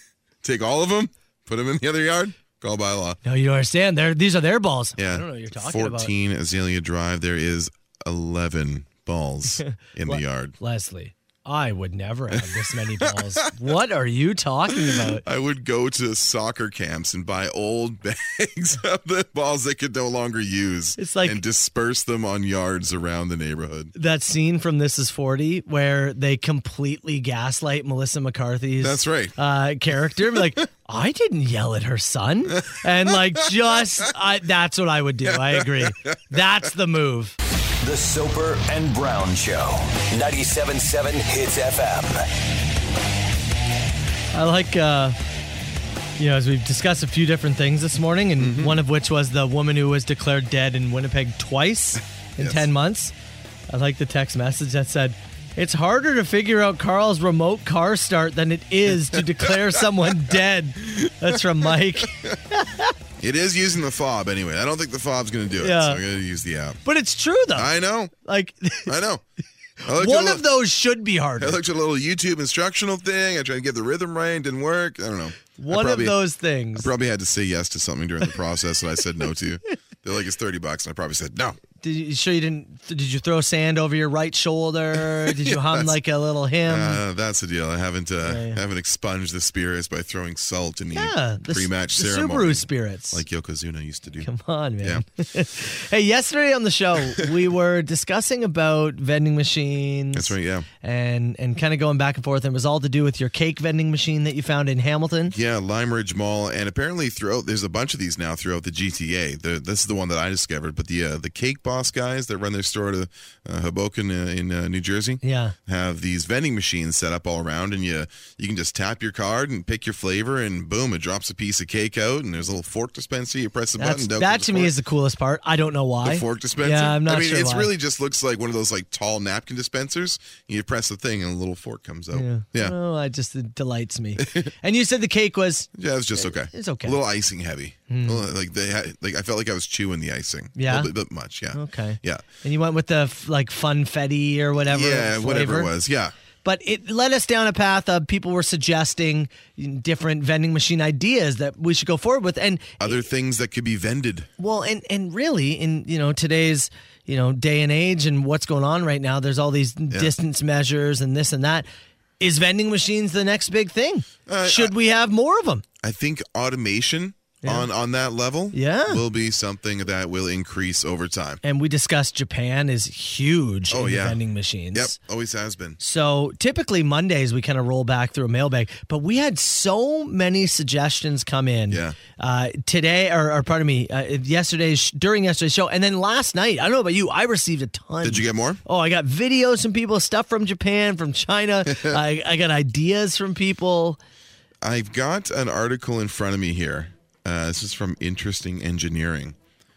Take all of them, put them in the other yard, call bylaw. no, you don't understand. They're, these are their balls. Yeah. I don't know what you're talking 14. 14 Azalea Drive. There is 11 balls in the yard. about, Leslie. I would never have this many balls. what are you talking about? I would go to soccer camps and buy old bags of the balls they could no longer use. It's like- and disperse them on yards around the neighborhood. That scene from This Is 40 where they completely gaslight Melissa McCarthy's That's right. uh, character. Be Like, I didn't yell at her son. And like, just, I, that's what I would do. I agree. That's the move. The Soper and Brown Show. 97.7 Hits FM. I like, uh, you know, as we've discussed a few different things this morning, and Mm-hmm. one of which was the woman who was declared dead in Winnipeg twice in Yes. 10 months. I like the text message that said, it's harder to figure out Carl's remote car start than it is to declare someone dead. That's from Mike. It is using the fob anyway. I don't think the fob's going to do it. Yeah. So I'm going to use the app. But it's true, though. I know. like, I know. I looked at one a of little- those should be harder. I looked at a little YouTube instructional thing. I tried to get the rhythm right. Didn't work. I don't know. I One probably- of those things. Probably had to say yes to something during the process that I said no to. They're like, it's 30 bucks. And I probably said no. Did you sure you didn't? Did you throw sand over your right shoulder? Did you hum like a little hymn? Uh, that's the deal. I haven't uh, Mm-hmm. yeah. haven't expunged the spirits by throwing salt in the yeah, the, pre-match the ceremony, Subaru spirits. like Yokozuna used to do. Come on, man. hey, yesterday on the show, we were discussing about vending machines. That's right. Yeah, And and kind of going back and forth. And it was all to do with your cake vending machine that you found in Hamilton. yeah. Lime Ridge Mall, and apparently throughout there's a bunch of these now throughout the GTA. The, this is the one that I discovered, but the uh, the Cake Boss guys that run their store to uh, Hoboken uh, in uh, New Jersey. Yeah. Have these vending machines set up all around, and you you can just tap your card and pick your flavor, and boom, it drops a piece of cake out, and there's a little fork dispenser. You press the That's, button. down that comes to the me fork. is the coolest part. I don't know why. the fork dispenser. Yeah, I'm not I mean, sure it's why. really just looks like one of those like tall napkin dispensers. You press the thing and a little fork comes out. Yeah. Yeah, yeah, Oh, I just it delights me. and you said the cake was it's just okay. It's okay. Hmm. A little icing heavy. A little- Like they had, like I felt like I was chewing the icing. a Yeah? little bit, bit much. Yeah. Okay. Yeah. And you went with the f- like funfetti or whatever. yeah, flavor. whatever it was. Yeah. But it led us down a path of people were suggesting different vending machine ideas that we should go forward with. And Other things that could be vended. well, and and really in you know today's you know day and age and what's going on right now, there's all these distance measures and this and that. Is vending machines the next big thing? Uh, should we have more of them? I think automation on on that level. Yeah. Will be something that will increase over time. And we discussed Japan is huge Oh, in yeah. vending machines. Yep. Always has been. So typically Mondays we kind of roll back through a mailbag, but we had so many suggestions come in. Yeah. Uh, today, or, or pardon me, uh, yesterday's during yesterday's show, and then last night. I don't know about you, I received a ton. Did you get more? Oh, I got videos from people, stuff from Japan, from China. I, I got ideas from people. I've got an article in front of me here. Uh, this is from Interesting Engineering